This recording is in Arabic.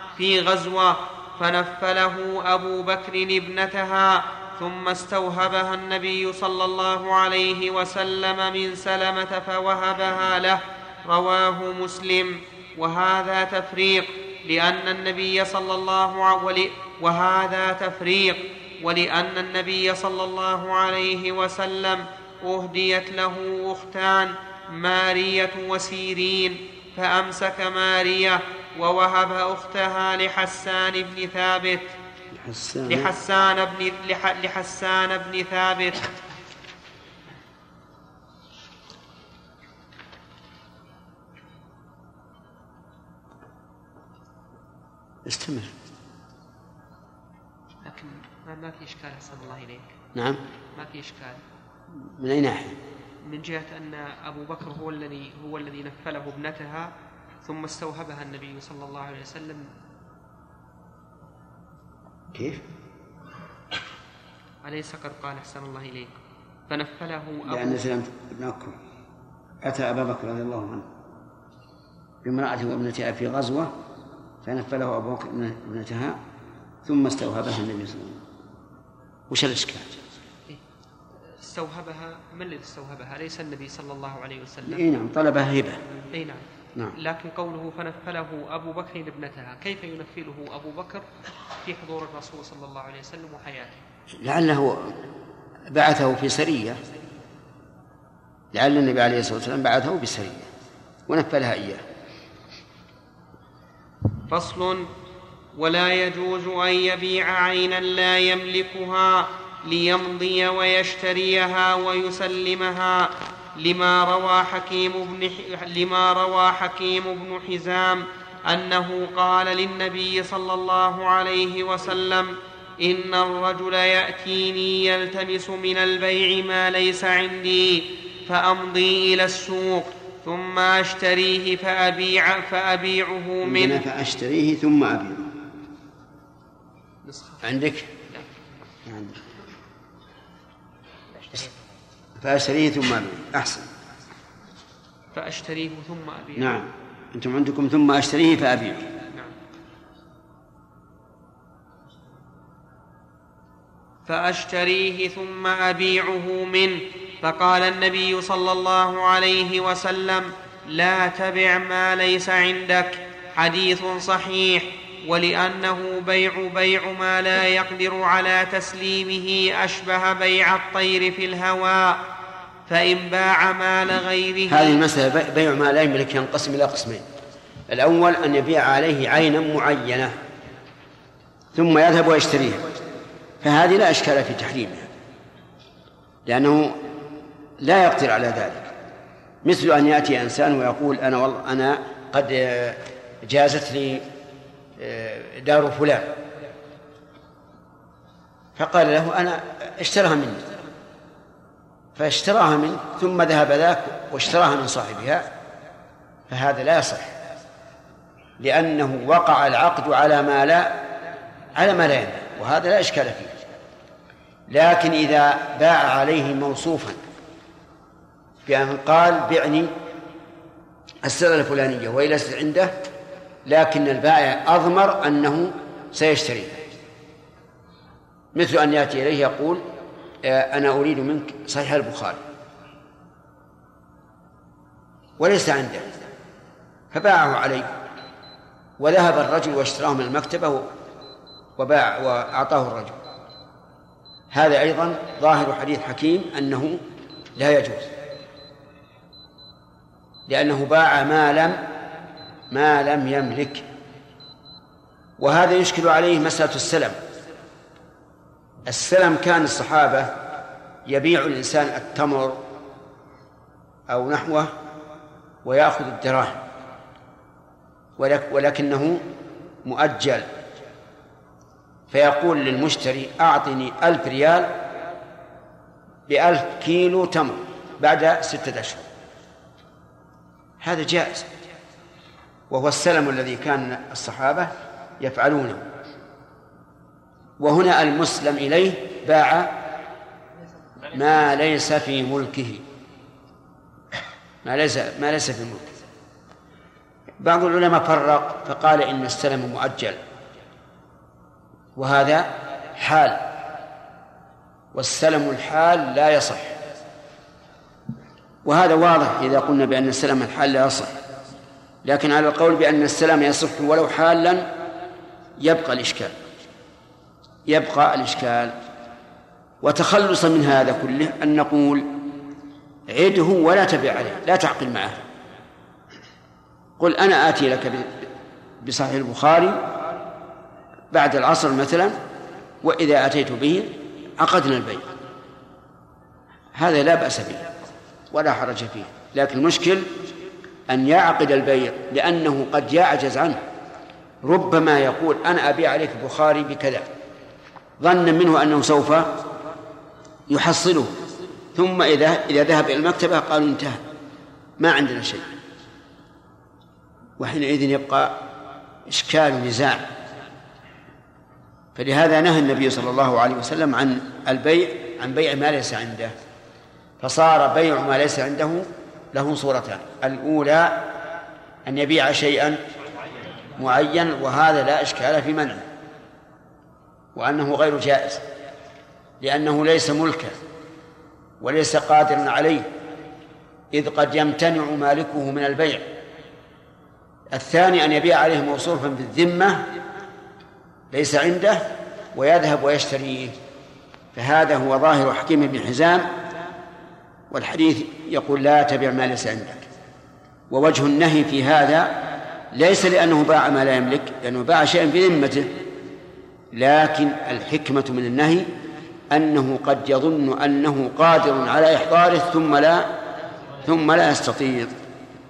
في غزوة فنفله أبو بكر ابنتها ثم استوهبها النبي صلى الله عليه وسلم من سلمة فوهبها له رواه مسلم. وهذا تفريق لأن النبي صلى الله عليه وهذا تفريق ولأن النبي صلى الله عليه وسلم أهديت له أختان مارية وسيرين فأمسك مارية ووهب أختها لحسان بن ثابت حسان لحسان بن لح لحسان بن ثابت. استمر. لكن ما, في إشكال أحسن الله إليك. نعم. ما في إشكال. من أي ناحية؟ من جهة أن أبو بكر هو الذي هو الذي نفله ابنتها ثم استوهبها النبي صلى الله عليه وسلم. كيف؟ أليس قد قال أحسن الله إليك؟ فنفله لأن أبو سلمة بن أكوع أتى أبا بكر رضي الله عنه بامرأة وابنتها في غزوة فنفله أبو بكر ابنتها ثم استوهبها النبي صلى الله عليه وسلم. وش الإشكال؟ استوهبها من الذي استوهبها؟ ليس النبي صلى الله عليه وسلم. إي نعم طلبها هبة. إي نعم. نعم. لكن قوله فنفله أبو بكر ابنتها كيف ينفله أبو بكر في حضور الرسول صلى الله عليه وسلم وحياته؟ لعله بعثه في سرية. لعل النبي عليه الصلاة والسلام بعثه بسرية. ونفلها إياه. فصل ولا يجوز أن يبيع عينا لا يملكها ليمضي ويشتريها ويسلمها لما روى حكيم بن لما روى حكيم بن حزام أنه قال للنبي صلى الله عليه وسلم إن الرجل يأتيني يلتمس من البيع ما ليس عندي فأمضي إلى السوق. ثم أشتريه فابيع فأبيعه عندنا منه. فأشتريه ثم أبيعه. عندك؟ عندك. فأشتريه ثم أبيعه. أحسن. فأشتريه ثم أبيعه. نعم. أنتم عندكم ثم أشتريه فأبيعه. نعم. فأشتريه ثم أبيعه منه. فقال النبي صلى الله عليه وسلم لا تبع ما ليس عندك حديث صحيح ولأنه بيع بيع ما لا يقدر على تسليمه أشبه بيع الطير في الهواء فإن باع مال غيره هذه المسألة بي- بيع ما لا يملك ينقسم إلى قسمين. الأول أن يبيع عليه عينا معينة ثم يذهب ويشتريها فهذه لا إشكال في تحريمها لأنه لا يقدر على ذلك. مثل أن يأتي إنسان ويقول أنا والله أنا قد آه، جازت لي آه، دار فلان. فقال له أنا اشتراها مني. فاشتراها منه ثم ذهب ذاك واشتراها من صاحبها. فهذا لا يصح لأنه وقع العقد على ما لا على ما لا وهذا لا إشكال فيه. لكن إذا باع عليه موصوفا بأن قال بعني السلة الفلانية وهي ليست عنده لكن البائع أضمر أنه سيشتريها مثل أن يأتي إليه يقول آه، أنا أريد منك صحيح البخاري. وليس عنده. فباعه عليه. وذهب الرجل واشتراه من المكتبة وباع وأعطاه الرجل. هذا أيضا ظاهر حديث حكيم أنه لا يجوز. لأنه باع ما لم ما لم يملك. وهذا يشكل عليه مسألة السلم. السلم كان الصحابة يبيع الإنسان التمر أو نحوه ويأخذ الدراهم. ولكنه مؤجل. فيقول للمشتري أعطني ألف ريال بألف كيلو تمر بعد ستة أشهر. هذا جائز. وهو السلم الذي كان الصحابة يفعلونه. وهنا المسلم إليه باع ما ليس في ملكه. ما ليس ما ليس في ملكه. بعض العلماء فرق فقال إن السلم مؤجل. وهذا حال. والسلم الحال لا يصح. وهذا واضح إذا قلنا بأن السلم الحال لا يصح. لكن على القول بأن السلام يصح ولو حالا يبقى الإشكال. يبقى الإشكال. وتخلصا من هذا كله أن نقول عده ولا تبع عليه لا تعقل معه. قل أنا آتي لك بصحيح البخاري بعد العصر مثلا وإذا أتيت به عقدنا البيع. هذا لا بأس به. ولا حرج فيه. لكن المشكل أن يعقد البيع لأنه قد يعجز عنه ربما يقول أنا أبيع عليك البخاري بكذا. ظنا منه أنه سوف يحصله. ثم إذا إذا ذهب إلى المكتبة قالوا انتهى. ما عندنا شيء. وحينئذ يبقى إشكال نزاع. فلهذا نهى النبي صلى الله عليه وسلم عن البيع عن بيع ما ليس عنده. فصار بيع ما ليس عنده له صورتان. الأولى أن يبيع شيئا معين وهذا لا إشكال في منعه وأنه غير جائز لأنه ليس ملكا وليس قادرا عليه إذ قد يمتنع مالكه من البيع. الثاني أن يبيع عليه موصوفا بالذمة ليس عنده ويذهب ويشتريه. فهذا هو ظاهر حكيم بن حزام والحديث يقول لا تبع ما ليس عندك. ووجه النهي في هذا ليس لأنه باع ما لا يملك لأنه باع شيئا في ذمته لكن الحكمة من النهي أنه قد يظن أنه قادر على إحضاره ثم لا ثم لا يستطيع.